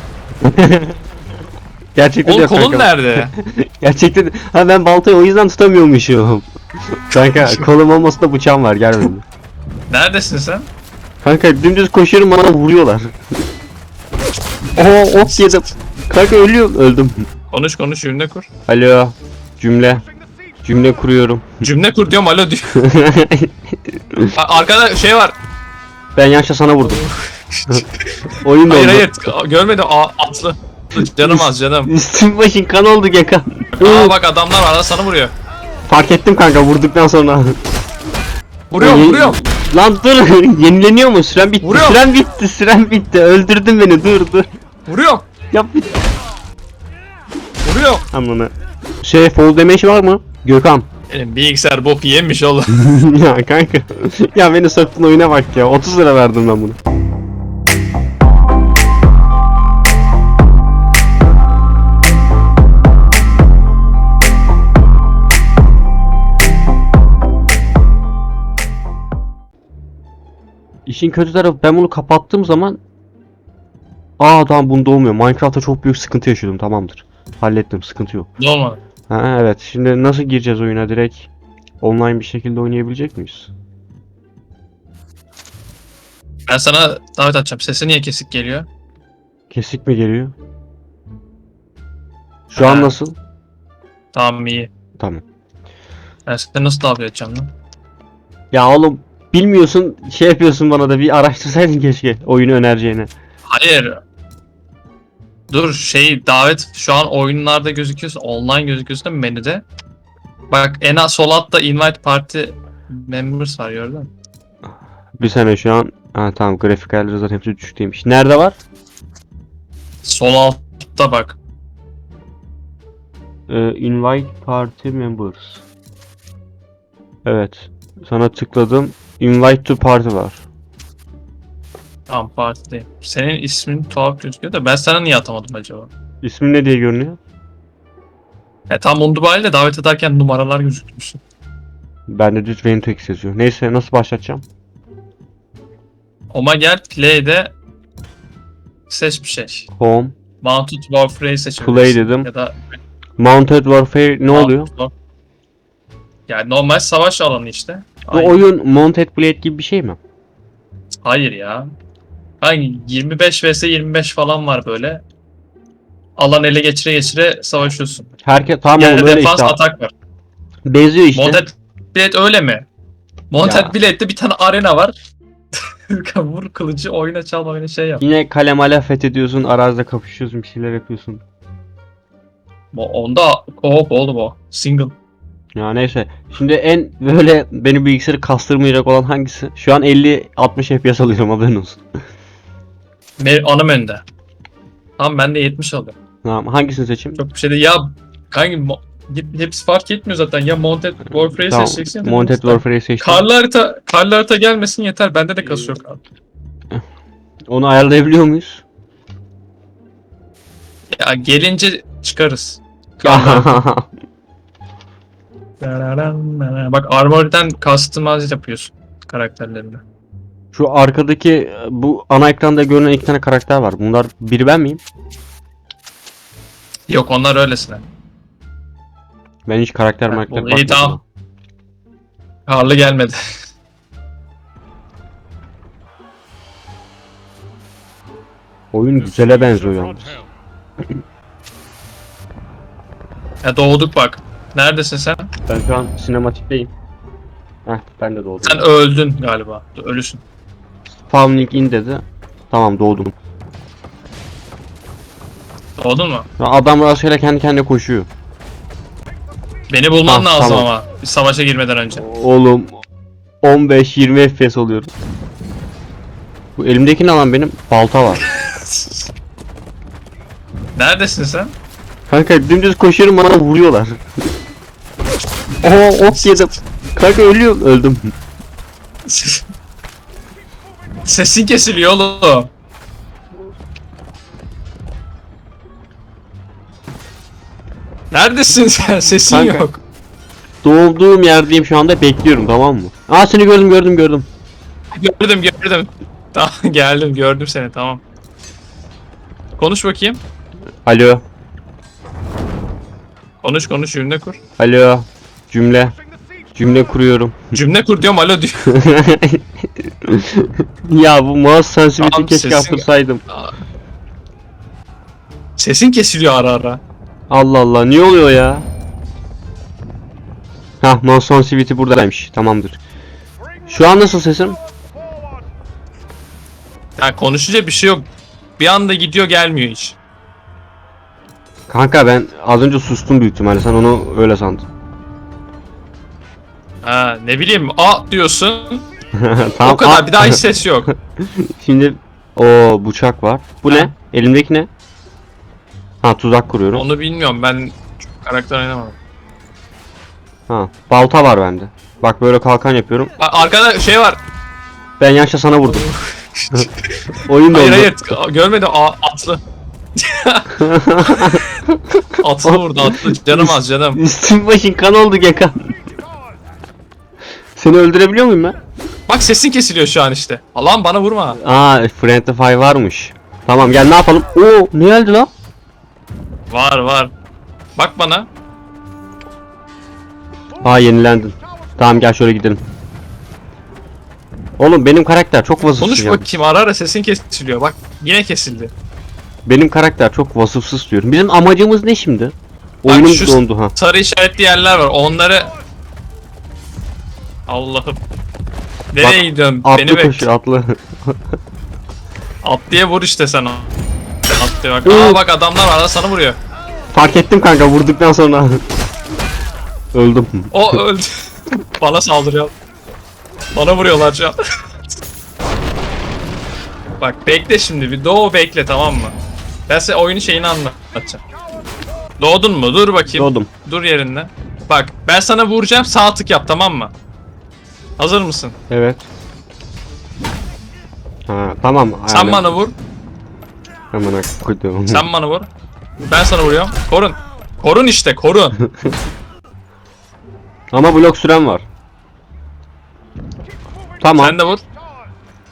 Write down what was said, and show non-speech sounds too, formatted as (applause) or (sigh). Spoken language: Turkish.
(laughs) Gerçekten Oğlum yok kolun kanka. nerede? (laughs) Gerçekten ha ben baltayı o yüzden tutamıyormuşum. (laughs) kanka kolum olmasa da bıçağım var gel benimle. Neredesin sen? Kanka dümdüz koşuyorum bana vuruyorlar. Oo ok yedim. Kanka ölüyorum. Öldüm. Konuş konuş cümle kur. Alo. Cümle. Cümle kuruyorum. Cümle kur diyorum alo diyor. Arkada şey var. ben yaşta sana vurdum. (laughs) Oyun Hayır oldu. hayır görmedim. Aa atlı. Canım az canım. (laughs) Üstüm başın kan oldu Gökhan. Aa bak adamlar lan sana vuruyor. Fark ettim kanka vurduktan sonra. Vuruyorum vuruyorum. Lan dur (laughs) yenileniyor mu? Süren bitti. Vuruyor. Süren bitti. Süren bitti. Öldürdün beni. Dur dur. Vuruyorum. Yap bir Vuruyorum. Amına. Şey fall damage var mı? Gökhan. Benim bilgisayar bok yemiş oğlum. ya kanka. ya beni soktun oyuna bak ya. 30 lira verdim ben bunu. İşin kötü tarafı ben bunu kapattığım zaman Aa tamam bunda olmuyor. Minecraft'ta çok büyük sıkıntı yaşıyordum tamamdır. Hallettim sıkıntı yok. ne olmadı? Ha evet. Şimdi nasıl gireceğiz oyuna direkt? Online bir şekilde oynayabilecek miyiz? Ben sana davet atacağım. Sesi niye kesik geliyor? Kesik mi geliyor? Şu an Ha. nasıl? Tamam iyi. Tamam. Ben seni nasıl davet edeceğim lan? Ya oğlum bilmiyorsun şey yapıyorsun bana da bir araştırsaydın keşke oyunu önereceğini. Hayır. Dur şey davet şu an oyunlarda gözüküyorsa online gözüküyorsa menüde. Bak en az sol altta invite party members var gördün mü? Bir sene şu an ha tamam grafik ayarları zaten hepsi düşükteymiş. Nerede var? Sol altta bak. Ee, invite party members. Evet. Sana tıkladım. Invite to party var. Tamam partideyim. Senin ismin tuhaf gözüküyor da ben sana niye atamadım acaba? İsmin ne diye görünüyor? E tam on ile davet ederken numaralar gözükmüşsün. Bende düz Ventex yazıyor. Neyse nasıl başlatacağım? Oma gel play'de seç bir şey. Home. Mounted Warfare'yi seçebilirsin. Play dedim. Ya da Mounted Warfare ne oluyor? Yani normal savaş alanı işte. Bu Aynen. oyun Mounted Blade gibi bir şey mi? Hayır ya. Hangi 25 vs 25 falan var böyle. Alan ele geçire geçire savaşıyorsun. Herkes tamam Yani öyle defans işte. atak var. Benziyor işte. Monted Blade öyle mi? Monted Ya. Blade'de bir tane arena var. (laughs) Vur kılıcı oyuna çalma oyuna şey yap. Yine kale male fethediyorsun, arazide kapışıyorsun, bir şeyler yapıyorsun. Bu- Onda co-op oğlum o. Single. Ya neyse. Şimdi en böyle beni bilgisayarı kastırmayacak olan hangisi? Şu an 50-60 FPS alıyorum haberin olsun. Me- ana menüde. Tamam ben de 70 alıyorum. Tamam hangisini seçeyim? Çok bir şey değil. Ya kanka mo- hep- hepsi fark etmiyor zaten. Ya Mounted Warfare'yi Tamam. seçeceksin. ya da Mounted. Warfare'yi seçtim. Karlı harita, karlı harita gelmesin yeter. Bende de kasıyor kar. Onu ayarlayabiliyor muyuz? Ya gelince çıkarız. Karlı harita. (laughs) Bak Armory'den customize yapıyorsun karakterlerini. Şu arkadaki bu ana ekranda görünen iki tane karakter var. Bunlar biri ben miyim? Yok onlar öylesine. Ben hiç karakter Ha, karakter bu iyi, bakmadım. tamam. Karlı gelmedi. Oyun güzele benziyor yalnız. Ya doğduk bak. Neredesin sen? Ben şu an sinematikteyim. Heh ben de doğdum. Sen öldün galiba. Ölüsün. Spawning in dedi. Tamam doğdum. Doğdun mu? Ya Adam rastgele kendi kendine koşuyor. Beni bulman Ah, lazım tamam. ama. Bir savaşa girmeden önce. Oğlum 15-20 FPS oluyorum. Bu elimdeki ne lan benim? Balta var. (laughs) Neredesin sen? Kanka dümdüz koşuyorum bana vuruyorlar. Oo ok yedim. Kanka ölüyorum. Öldüm. Sesin kesiliyor oğlum. Neredesin sen? (laughs) Sesin Kanka. yok. Doğduğum yerdeyim şu anda bekliyorum tamam mı? Aa seni gördüm gördüm gördüm. Gördüm gördüm. (laughs) Tamam geldim gördüm seni tamam. Konuş bakayım. Alo. Konuş konuş cümle kur. Alo. Cümle. Cümle kuruyorum. Cümle kur diyorum alo diyor. (laughs) ya bu mouse sensitivity Tamam, keşke sesin- yaptırsaydım. Sesin kesiliyor ara ara. Allah Allah niye oluyor ya? Hah mouse sensitivity buradaymış. Tamamdır. Şu an nasıl sesim? Yani konuşunca bir şey yok. Bir anda gidiyor gelmiyor hiç. Kanka ben az önce sustum büyük ihtimalle. Sen onu öyle sandın. Ha ne bileyim a diyorsun. (laughs) tamam. o kadar aa. bir daha hiç ses yok. (laughs) Şimdi o bıçak var. Bu Ha. ne? Elimdeki ne? Ha tuzak kuruyorum. Onu bilmiyorum ben karakter oynamadım. Ha balta var bende. Bak böyle kalkan yapıyorum. A- Arkada şey var. Ben yaşa sana vurdum. (laughs) Oyun hayır dondu. hayır görmedim a atlı. atlı vurdu atlı. Canım az canım. Üstün başın kan oldu Gökhan. Seni öldürebiliyor muyum ben? Bak sesin kesiliyor şu an işte. Allah'ım bana vurma. Aa Friendly Fire varmış. Tamam gel ne yapalım? Oo ne geldi lan? Var var. Bak bana. Aa yenilendin. Tamam gel şöyle gidelim. Oğlum benim karakter çok vasıfsız Konuş ya. bakayım ara ara sesin kesiliyor. Bak yine kesildi. Benim karakter çok vasıfsız diyorum. Bizim amacımız ne şimdi? Oyunum şu- dondu ha. Sarı işaretli yerler var. Onları Allah'ım. Nereye gidiyorsun? Beni Atlı bekle. koşuyor atlı. (laughs) At diye vur işte sen o. At diye bak. Aa bak adamlar var da sana vuruyor. Fark ettim kanka vurduktan sonra. Öldüm. O öldü. (laughs) Bana saldırıyor. Bana vuruyorlar şu an. (laughs) Bak bekle şimdi bir doğu bekle tamam mı? Ben size oyunun şeyini anlatacağım. Doğdun mu? Dur bakayım. Doğdum. Dur yerinde. Bak ben sana vuracağım sağ tık yap tamam mı? Hazır mısın? Evet. Ha tamam. Sen yani- bana vur. Hemen koydum. Sen bana vur. Ben sana vuruyorum. Korun. Korun işte korun. (laughs) Ama blok süren var. Tamam. Sen de vur.